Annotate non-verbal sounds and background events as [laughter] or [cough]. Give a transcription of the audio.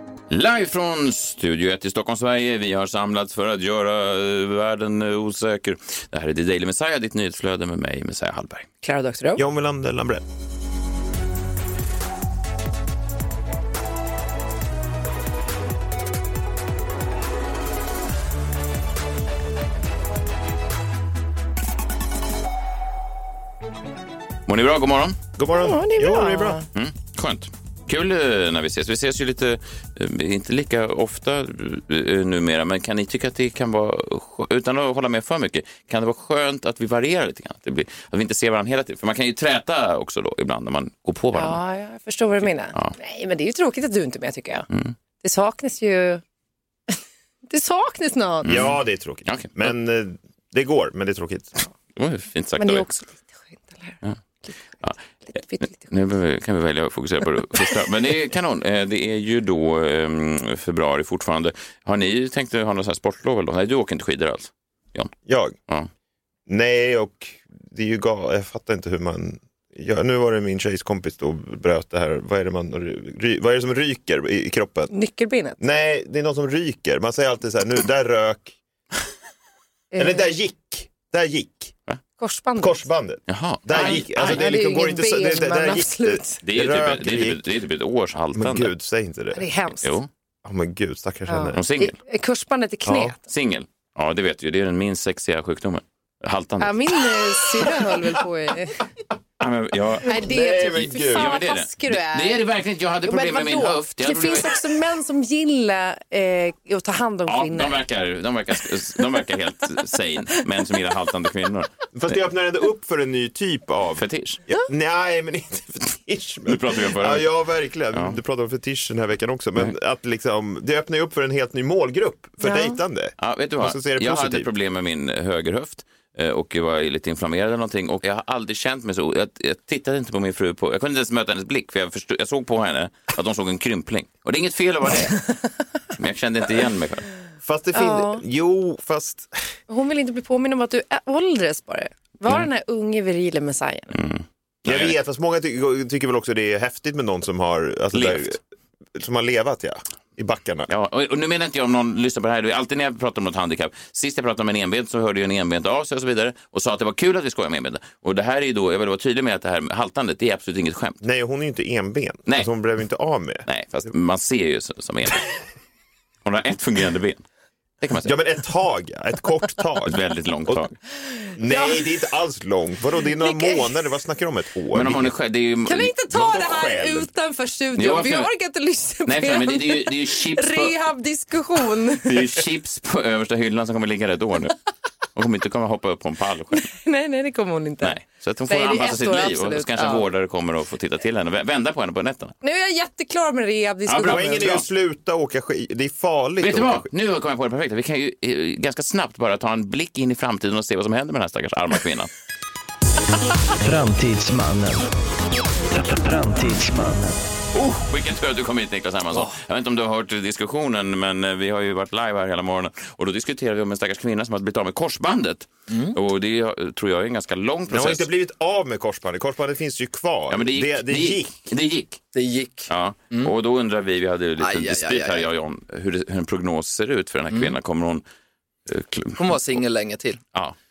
Live från Studio 1 i Stockholm, Sverige. Vi har samlats för att göra eh, världen eh, osäker. Det här är The Daily Messiah, ditt nyhetsflöde med mig, Messiah Hallberg. Klara Doktorow. John Melander Lambrell. Mår ni bra? God morgon. God morgon. Ja, det är bra. Jo, det är bra. Mm, skönt. Kul eh, när vi ses. Vi ses ju lite, eh, inte lika ofta eh, numera, men kan ni tycka att det kan vara, skö- utan att hålla med för mycket, kan det vara skönt att vi varierar lite grann? Att, det blir, att vi inte ser varandra hela tiden? För man kan ju träta också då ibland när man går på varandra. Ja, jag förstår vad du menar. Ja. Mm. Nej, men det är ju tråkigt att du inte är med tycker jag. Det saknas ju... [laughs] det saknas någon. Ja, det är tråkigt. Okej. Men eh, det går, men det är tråkigt. Det var fint sagt Men det av er. är också lite skönt, eller hur? Lite skönt. Lite, lite, lite skönt. Nu behöver- kan vi välja att fokusera [laughs] på det första. Men det är kanon. Eh, Det är ju då ehm, februari fortfarande. Har ni tänkt att ha något så här sportlov? Eller? något? Nej, du åker inte skidor alls. Jag? Ja. Nej, och det är ju gal... Jag fattar inte hur man... Ja, nu var det min tjejs kompis då bröt det här. Vad är det, man... ry... Vad är det som ryker i i kroppen? Nyckelbenet. Nej, det är någon som ryker. Man säger alltid så här, nu, där rök. Eller Eh, där gick. Där gick. Korsbandet. Korsbandet. Jaha. Där Nej, gick. Alltså, nej, det är det är liksom, ju går inget inte så... ben, Det, det, men där gick det. absolut. Det är ju Rök, typ, det är typ, gick. det är typ ett års haltande. Men gud, säg inte Det är det. hemskt. Jo, Ja, men gud, stackars Ja. henne. de singel. Det- eh, Korsbandet i knät. Singel. Ja, det vet du ju. Det är den minst sexiga sjukdomen. Haltande. Ja, min eh, syrra höll väl [laughs] på i... Ja, men jag... Nej, det är men typ... Fy gud. fan Ja, men vad det, är taskig det. Det, du är. det är det verkligen inte. Jag hade problem med min vadå? höft. Jag Det hade finns problem- också män som gillar eh, att ta hand om Ja, kvinnor. de verkar, de, verkar, de verkar [laughs] helt sane, män som gillar haltande kvinnor. Fast det öppnar ändå upp för en ny typ av... Fetisch. Ja, nej, men inte [laughs] fetisch. Men... Nu pratar vi om förra ja, veckan. ja, verkligen. Ja. Du pratade om fetisch den här veckan också. Men att liksom, det öppnar ju upp för en helt ny målgrupp för Ja. dejtande. Ja, vet du Man ska vad? se det Jag positivt. hade problem med min högerhöft eh, och jag var lite inflammerad eller någonting och jag har aldrig känt mig så. Jag, jag tittade inte på min fru, på, jag kunde inte ens möta hennes blick för jag, förstod, jag såg på henne att hon såg en krympling. Och det är inget fel att vara det, men jag kände inte igen mig själv. Fast det finns... Ja. Jo, fast... Hon vill inte bli påmind om att du är- åldras bara. Var Mm. den här unge virile messiahen. Jag Nej. vet, fast många ty- tycker väl också det är häftigt med någon som har... Alltså, Levt. Där, som har levat, ja. I backarna. Ja, och, och nu menar inte jag om någon lyssnar på det här, det är alltid när jag pratar om något handikapp. Sist jag pratade om en enbent så hörde ju en enbent av sig och så vidare och sa att det var kul att vi skojade med enbenta. Och det här är ju då, jag vill vara tydlig med att det här med haltandet, det är absolut inget skämt. Nej, hon är ju inte enben. Nej. Alltså, hon blev ju inte av med. Nej, fast man ser ju så- som enbent. Hon har ett fungerande ben. Det kan man säga. Ja, men ett tag, ja. Ett kort tag. Ett väldigt långt tag. Nej, det är inte alls långt. Vadå, det är några Vilket- månader. Vad snackar du om? Ett år? Men om hon är själv, det är ju... Kan vi inte ta Vadå det här själv? utanför Jo, studion? Vi absolut. orkar inte lyssna på Nej, för, er men det, det, är ju, det är ju chips på, [laughs] rehabdiskussion. det är ju chips på översta hyllan som kommer ligga där ett år nu. Hon kommer inte komma hoppa upp på en pall själv. nej, nej, det kommer hon inte. Nej. Så att hon får Nej, det är anpassa ett sitt år, liv och absolut. så kanske en Ja. vårdare kommer och får titta till henne. och vä- Vända på henne på nätterna. Nu är jag jätteklar med rehabdiskussionen. Ja, bra. Poängen är ju att sluta åka skidor. Det är farligt Vet du att åka vad? Nu kom jag på det perfekta. Vi kan ju eh, ganska snabbt bara ta en blick in i framtiden och se vad som händer med den här stackars arma kvinnan. Framtidsmannen. Framtidsmannen. [laughs] Oh, vilken tur att du kom hit Niklas Hermansson. Oh. Jag vet inte om du har hört diskussionen, men eh, vi har ju varit live här hela morgonen. Och då diskuterade vi om en stackars kvinna som har blivit av med korsbandet. Och det eh, tror jag är en ganska lång Den har process. inte blivit av med korsbandet. Korsbandet finns ju kvar. Ja, men det gick. Det, gick. Det gick. Det gick. Ja. Och då undrar vi, vi hade ju Aj, lite aj, dispyt aj, här aj. jag och John, hur, det- hur en prognos ser ut för den här kvinnan. Kommer hon... eh, kl- Hon var singel länge till. Ja.